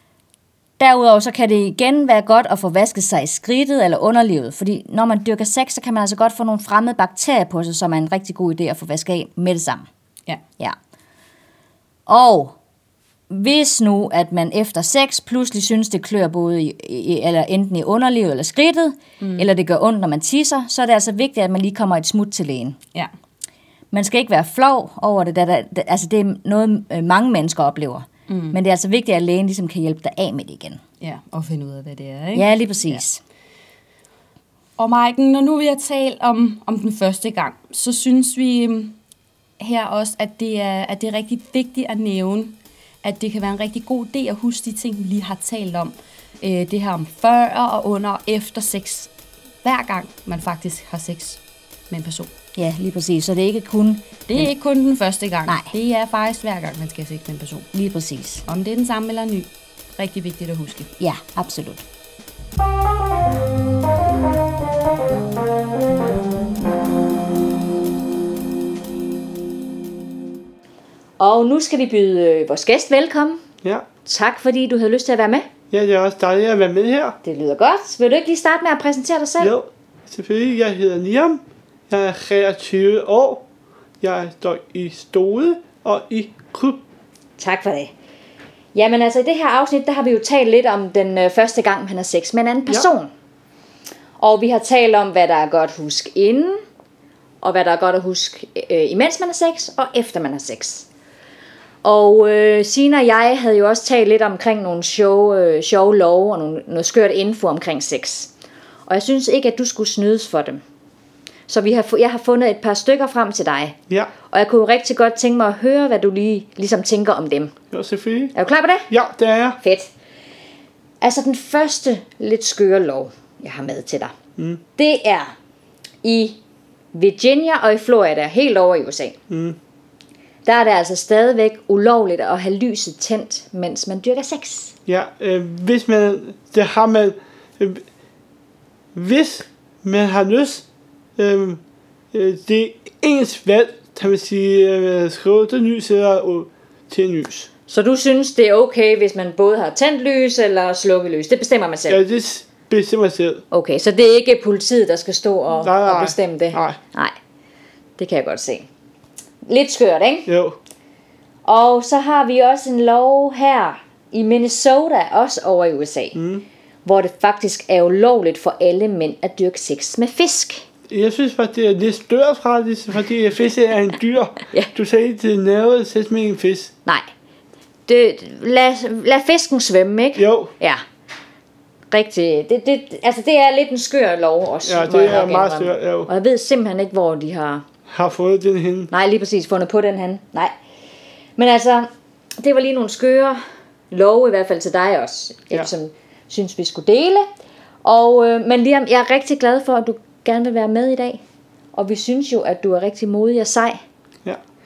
Derudover så kan det igen være godt at få vasket sig i skridtet eller underlivet, fordi når man dyrker sex, så kan man altså godt få nogle fremmede bakterier på sig, som er en rigtig god idé at få vasket af med det samme. ja, Ja. Og hvis nu, at man efter sex pludselig synes, det klør både i, i, eller enten i underlivet eller skridtet, mm. eller det gør ondt, når man tisser, så er det altså vigtigt, at man lige kommer et smut til lægen. ja, Man skal ikke være flov over det, da der, da, altså det er noget, øh, mange mennesker oplever. Mm. Men det er altså vigtigt, at lægen ligesom kan hjælpe dig af med det igen. ja. Og finde ud af, hvad det er, ikke? Ja, lige præcis. Og Maiken, når nu vi har talt om, om den første gang, så synes vi øhm, her også, at det, er, at det er rigtig vigtigt at nævne, at det kan være en rigtig god idé at huske de ting, vi lige har talt om. Øh, det her om før og under og efter sex. Hver gang man faktisk har sex med en person. Ja, lige præcis. Så det er ikke kun Det er ikke kun den første gang. Nej. Det er faktisk hver gang, man skal have sex med en person. lige præcis. Om det er den samme eller en ny. Rigtig vigtigt at huske. Ja, absolut. Og nu skal vi byde øh, vores gæst velkommen. Ja. Tak fordi du havde lyst til at være med. ja, det er også dejligt at være med her. Det lyder godt. Vil du ikke lige starte med at præsentere dig selv? Jo, selvfølgelig. Jeg hedder Liam. Jeg er 23 år. Jeg står i stole og i klub. Tak for det. Jamen altså, i det her afsnit, der har vi jo talt lidt om den øh, første gang, man har sex med en anden person. Ja. Og vi har talt om, hvad der er godt at huske inden, og hvad der er godt at huske, øh, imens man har sex, og efter man har sex. Og øh, Sina og jeg havde jo også talt lidt omkring nogle sjove, øh, sjove love og nogle, noget skørt info omkring sex. Og jeg synes ikke, at du skulle snydes for dem. Så vi har, fu- jeg har fundet et par stykker frem til dig. Ja, Og jeg kunne jo rigtig godt tænke mig at høre, hvad du lige ligesom tænker om dem. jo, selvfølgelig. Er du klar på det? Ja, det er jeg. Fedt. Altså den første lidt skøre lov, jeg har med til dig, mm. det er i Virginia og i Florida, helt over i USA, mm. der er det altså stadigvæk ulovligt at have lyset tændt, mens man dyrker sex. Ja, øh, hvis man, det har man, øh, hvis man har lyst, øh, øh, det er ens valg, kan man sige, øh, skrive det lys eller øh, til lys. Så du synes, det er okay, hvis man både har tændt lys eller slukket lys? Det bestemmer man selv? Ja, det s- bestemmer selv. Okay, så det er ikke politiet, der skal stå og, Nej, nej. og bestemme det? Nej. Nej, det kan jeg godt se. Lidt skørt, ikke? Jo, Og så har vi også en lov her i Minnesota, også over i USA, mm. hvor det faktisk er ulovligt for alle mænd at dyrke sex med fisk. jeg synes faktisk, det er lidt større fra det, fordi fisk er en dyr. Ja. Du sagde ikke til nervet, sæt med en fisk. Nej, det, lad, lad fisken svømme, ikke? Jo, Ja, rigtig. Det, det, altså, det er lidt en skør lov også. Ja, må det jeg er nok meget indrømme. skør, jo. Og jeg ved simpelthen ikke, hvor de har... har fået den hen. Nej, lige præcis fundet på den han. Nej. Men altså, det var lige nogle skøre love i hvert fald til dig også, Ja. ja. som synes, vi skulle dele. Og, øh, men Liam, jeg er rigtig glad for, at du gerne vil være med i dag. Og vi synes jo, at du er rigtig modig og sej. Ja.